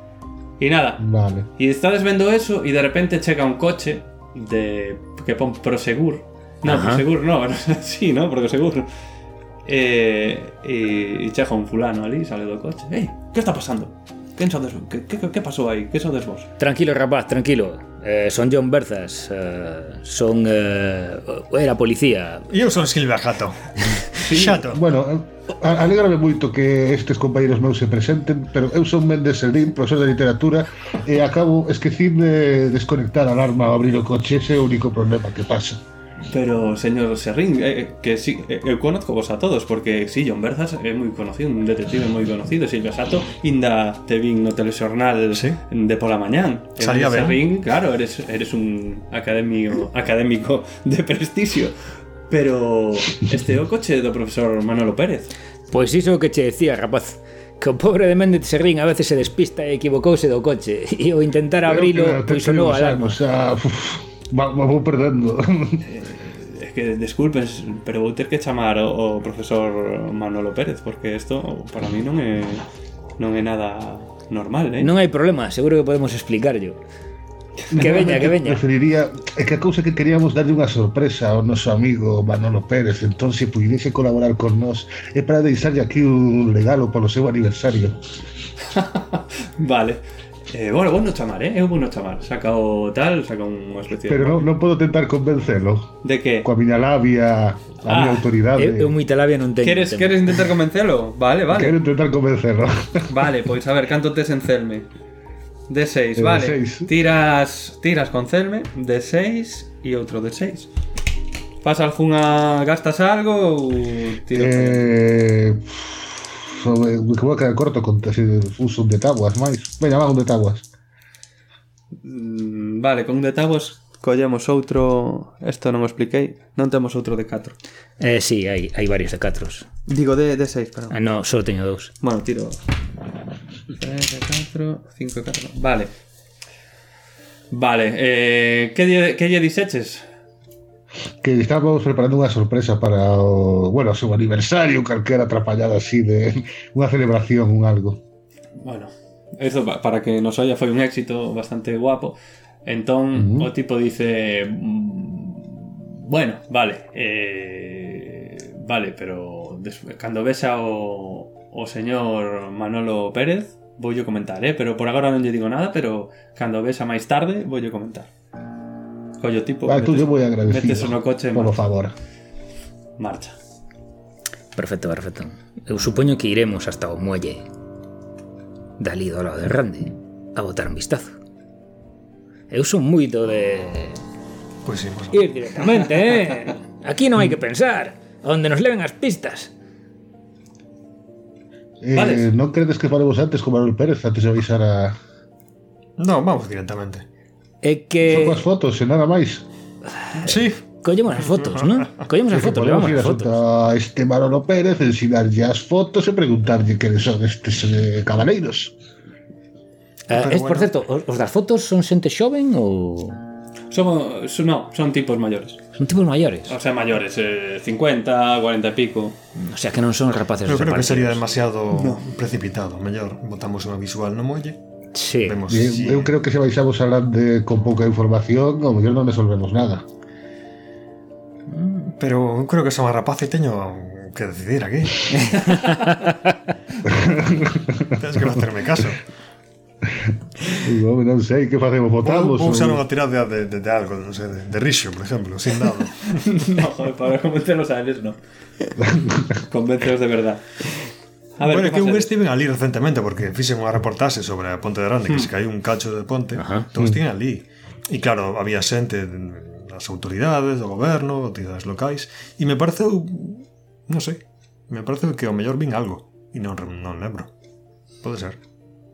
y nada, Vale. Y estades vendo eso y de repente chega un coche de que pon Prosegur. No, Ajá. Prosegur no, sí, ¿no? Porque seguro. Eh, e, e chega un fulano ali, sale do coche. Ei, que está pasando? Quen sodes? Que, que, que pasou aí? Que sodes vos? Tranquilo, rapaz, tranquilo. Eh, son John Berzas. eh, son. Eh, era policía. Eu son Silvia Jato. Xato. Bueno, a- alégrame moito que estes compañeros meus se presenten, pero eu son Méndez Seldín, profesor de literatura, e acabo esquecín de desconectar a alarma ao abrir o coche, ese é o único problema que pasa. Pero, señor Serrín, eh, eh, que sí, eh, eu conozco vos a todos, porque sí, John Berzas é moi conocido, un detective moi conocido, Silvia Sato, inda te vin no telexornal Sí. de pola mañán. E Salía ben. Serrín, claro, eres, eres un académico, académico de prestigio, pero este é o coche do profesor Manolo Pérez. Pois iso que che decía, rapaz. Que o pobre de Méndez Serrín a veces se despista e equivocouse do coche. E ao intentar abrilo, Creo que pois sonou a temos alarma. anos, ah, uf, va- va- vou perdendo. É que, disculpen, pero vou ter que chamar o, o profesor Manolo Pérez, porque isto para mí non é, non é nada normal, eh? Non hai problema, seguro que podemos explicarlo. Que veña, que veña. Preferiría, é que a cousa que queríamos darlle unha sorpresa ao noso amigo Manolo Pérez, entón se puidese colaborar con nós, é para deixarlle aquí un regalo polo seu aniversario. Vale. Eh, bueno, vos no chamar, eh? Eu vou no chamar. Saca o tal, saca unha especie Pero non, non podo tentar convencelo. de... De que... Coa miña labia, a miña Ah, autoridade. Eu, eu moita labia non teño. Queres, teño. queres intentar convencelo? Vale, vale. Quero intentar convencerlo. Vale, pois a ver, canto tes en Celme? De 6, Eh, vale. seis. Tiras tiras con Celme, de 6 e outro de 6. Fas algunha... gastas algo ou tiras? Eh, sobre, me vou quedar corto con se uso un de tabuas máis. Veña, va un de tabuas. Mm, Vale, con un de tabos collemos outro... Esto non o expliquei. Non temos outro de 4. Eh, sí, hai, hai varios de catros. Digo, de, de 6, perdón. Ah, no, só teño dous. Bueno, tiro 3, 4, 5, 4. Vale. Vale, eh, que lle, que lle diseches? Que estamos preparando unha sorpresa para o, bueno, o seu aniversario, calquera atrapallada así de unha celebración, un algo. Bueno, eso pa- para que nos haya foi un éxito bastante guapo. Entón, o Ujú. tipo dice... mm, Bueno, vale. eh, vale, pero des- cando ves ao, o señor Manolo Pérez, voulle comentar, eh? Pero por agora non lle digo nada, pero cando ves a máis tarde, voulle comentar. Collo tipo... Ah, tú metes- lle moi agradecido. Metes no coche e Por marcha. favor. marcha. Perfecto, perfecto. Eu supoño que iremos hasta o muelle. Dalí do lado de Rande. A botar un vistazo. Eu son moito de... Pois sí, pois. Ir directamente, eh? Aquí non hai que pensar. Onde nos leven as pistas. Eh, Vale. Non credes que falemos antes con Manuel Pérez antes de avisar a... No, vamos directamente. É Eh, Só que... coas fotos e nada máis. Sí, Collemos as fotos, non? Collemos as Que fotos, podemos levamos ir as a fotos. xunta a este Manolo Pérez, ensinarlle as fotos e preguntarlle que son estes eh, cabaleiros. Eh, Pero es, bueno. por certo, os, os das fotos son xente xoven ou... Son, son- no, son tipos maiores. Son tipos maiores? O sea, maiores, eh, 50, 40 e pico. O sea que non son rapaces eu creo que sería desaparecidos. demasiado precipitado. Mellor botamos unha visual no molle, Sí. vemos E si... Eh, Eu creo que se baixamos a hablar de, con pouca información, ao mellor non resolvemos nada. Pero eu creo que son a rapaz e teño que decidir aquí. Tens que facerme caso. Digo, "Home, non sei, que facemos, Vou, votamos? vou usar ou- unha tirada de, de, de algo, non sei, de, de rixo, por exemplo, sin dado. no, joder, para convencerlos a eles, no. Convenceros de verdad. A ver, bueno, ¿qué que eu pasa? estiven ali recentemente porque fixen unha reportaxe sobre a Ponte de Grande que se caiu un cacho de ponte, Ajá. entón estiven ali. E claro, había xente mm, das autoridades, do goberno, entidades locais, e me pareceu, non sei, me pareceu que ao mellor vin algo, e non, re- non lembro. Pode ser,